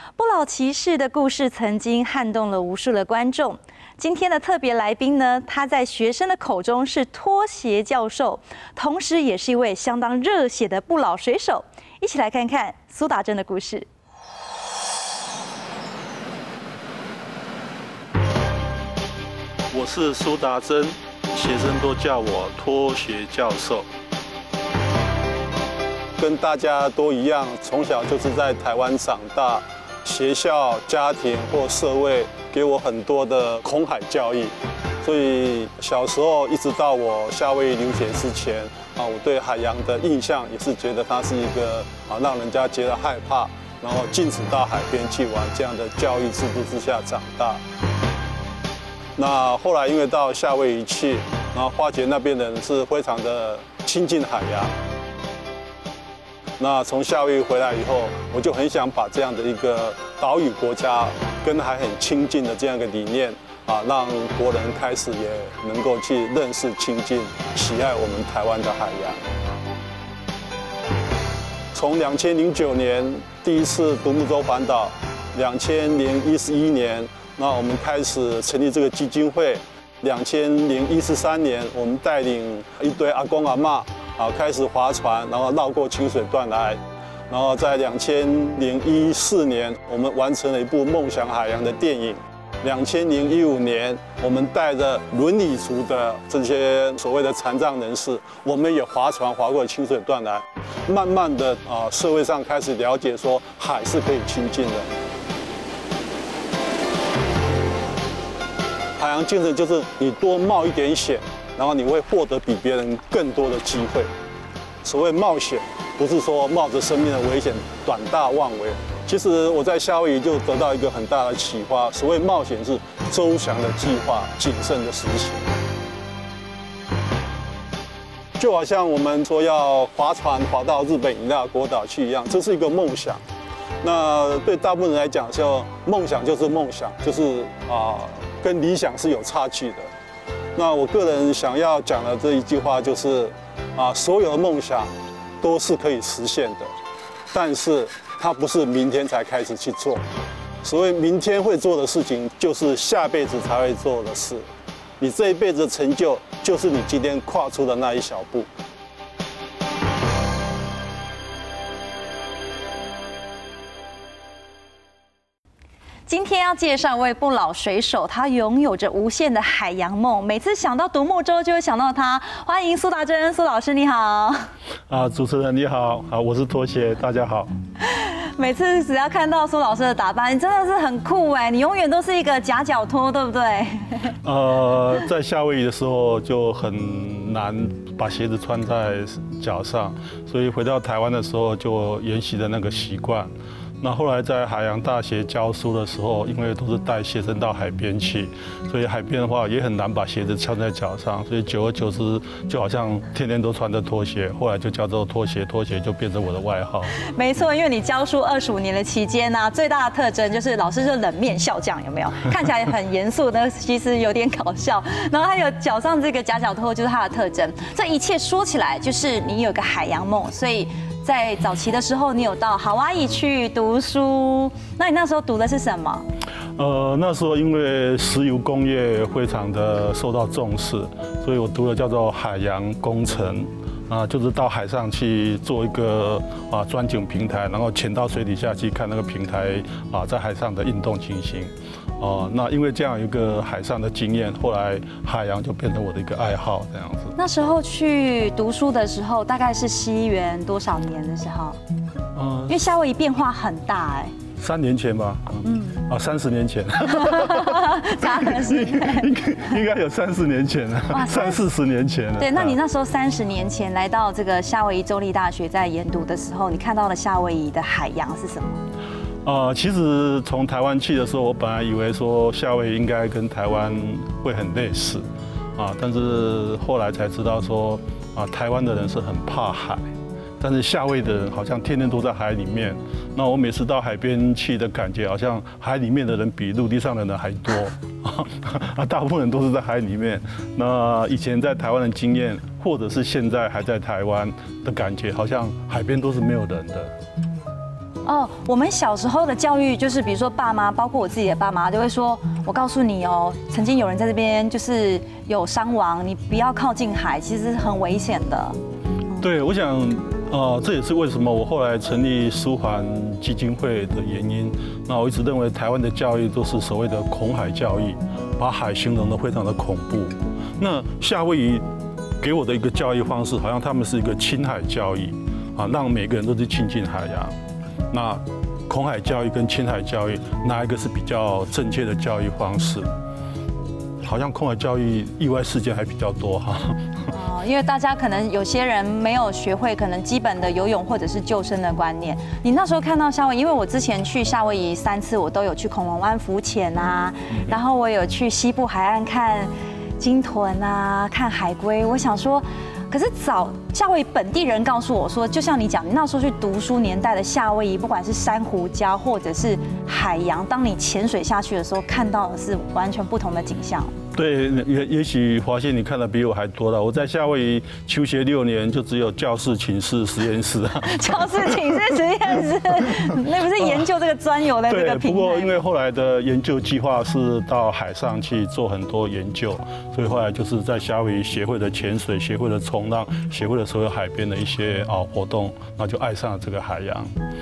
不老骑士的故事曾经撼动了无数的观众。今天的特别来宾呢，他在学生的口中是拖鞋教授，同时也是一位相当热血的不老水手。一起来看看苏达珍的故事。我是苏达珍，学生都叫我拖鞋教授。跟大家都一样，从小就是在台湾长大，学校、家庭或社会给我很多的空海教育，所以小时候一直到我夏威夷留学之前，啊，我对海洋的印象也是觉得它是一个啊，让人家觉得害怕，然后禁止到海边去玩这样的教育制度之下长大。那后来因为到夏威夷去，然后发觉那边人是非常的亲近海洋。那从夏威夷回来以后，我就很想把这样的一个岛屿国家跟海很亲近的这样一个理念啊，让国人开始也能够去认识、亲近、喜爱我们台湾的海洋。从两千零九年第一次独木舟环岛，两千零一十一年，那我们开始成立这个基金会，两千零一十三年，我们带领一堆阿公阿妈。啊，开始划船，然后绕过清水断来，然后在两千零一四年，我们完成了一部《梦想海洋》的电影。两千零一五年，我们带着轮椅族的这些所谓的残障人士，我们也划船划过清水断来。慢慢的啊，社会上开始了解说，海是可以亲近的。海洋精神就是你多冒一点险。然后你会获得比别人更多的机会。所谓冒险，不是说冒着生命的危险短大妄为。其实我在夏威夷就得到一个很大的启发。所谓冒险是周详的计划、谨慎的实行。就好像我们说要划船划到日本饮料国岛去一样，这是一个梦想。那对大部分人来讲，叫梦想就是梦想，就是啊，跟理想是有差距的。那我个人想要讲的这一句话就是，啊，所有的梦想都是可以实现的，但是它不是明天才开始去做。所谓明天会做的事情，就是下辈子才会做的事。你这一辈子的成就，就是你今天跨出的那一小步。今天要介绍一位不老水手，他拥有着无限的海洋梦。每次想到独木舟，就会想到他。欢迎苏达珍苏老师，你好。啊，主持人你好，好，我是拖鞋，大家好。每次只要看到苏老师的打扮，你真的是很酷哎！你永远都是一个夹脚拖，对不对？呃，在夏威夷的时候就很难把鞋子穿在脚上，所以回到台湾的时候就沿袭的那个习惯。那后来在海洋大学教书的时候，因为都是带学生到海边去，所以海边的话也很难把鞋子穿在脚上，所以久而久之就好像天天都穿着拖鞋，后来就叫做拖鞋，拖鞋就变成我的外号。没错，因为你教书二十五年的期间呢，最大的特征就是老师是冷面笑匠，有没有？看起来很严肃，但其实有点搞笑。然后还有脚上这个夹脚拖就是它的特征。这一切说起来就是你有个海洋梦，所以。在早期的时候，你有到夏威夷去读书，那你那时候读的是什么？呃，那时候因为石油工业非常的受到重视，所以我读的叫做海洋工程，啊，就是到海上去做一个啊钻井平台，然后潜到水底下去看那个平台啊在海上的运动情形。哦，那因为这样一个海上的经验，后来海洋就变成我的一个爱好，这样子。那时候去读书的时候，大概是西元多少年的时候？嗯，因为夏威夷变化很大哎。三年前吧。嗯。啊，三十年前。差了十年。应该应该有三十年前了。三四十年前了。对，那你那时候三十年前来到这个夏威夷州立大学在研读的时候，你看到了夏威夷的海洋是什么？呃，其实从台湾去的时候，我本来以为说夏威夷应该跟台湾会很类似，啊，但是后来才知道说，啊，台湾的人是很怕海，但是夏威夷的人好像天天都在海里面。那我每次到海边去的感觉，好像海里面的人比陆地上的人还多 啊，大部分人都是在海里面。那以前在台湾的经验，或者是现在还在台湾的感觉，好像海边都是没有人的。哦，我们小时候的教育就是，比如说爸妈，包括我自己的爸妈，就会说：“我告诉你哦，曾经有人在这边就是有伤亡，你不要靠近海，其实是很危险的。”对，我想，呃，这也是为什么我后来成立舒缓基金会的原因。那我一直认为台湾的教育都是所谓的恐海教育，把海形容的非常的恐怖。那夏威夷给我的一个教育方式，好像他们是一个亲海教育，啊，让每个人都是亲近海洋。那恐海教育跟青海教育哪一个是比较正确的教育方式？好像恐海教育意外事件还比较多哈。哦，因为大家可能有些人没有学会可能基本的游泳或者是救生的观念。你那时候看到夏威夷，因为我之前去夏威夷三次，我都有去恐龙湾浮潜啊，然后我有去西部海岸看鲸豚啊，看海龟。我想说。可是早夏威夷本地人告诉我说，就像你讲，你那时候去读书年代的夏威夷，不管是珊瑚礁或者是海洋，当你潜水下去的时候，看到的是完全不同的景象。对，也也许华信你看的比我还多了。我在夏威夷求学六年，就只有教室、寝室、实验室啊。教室、寝室、实验室，那不是研究这个专有的那个不过因为后来的研究计划是到海上去做很多研究，所以后来就是在夏威夷协会的潜水、协会的冲浪、协会的所有海边的一些啊活动，那就爱上了这个海洋。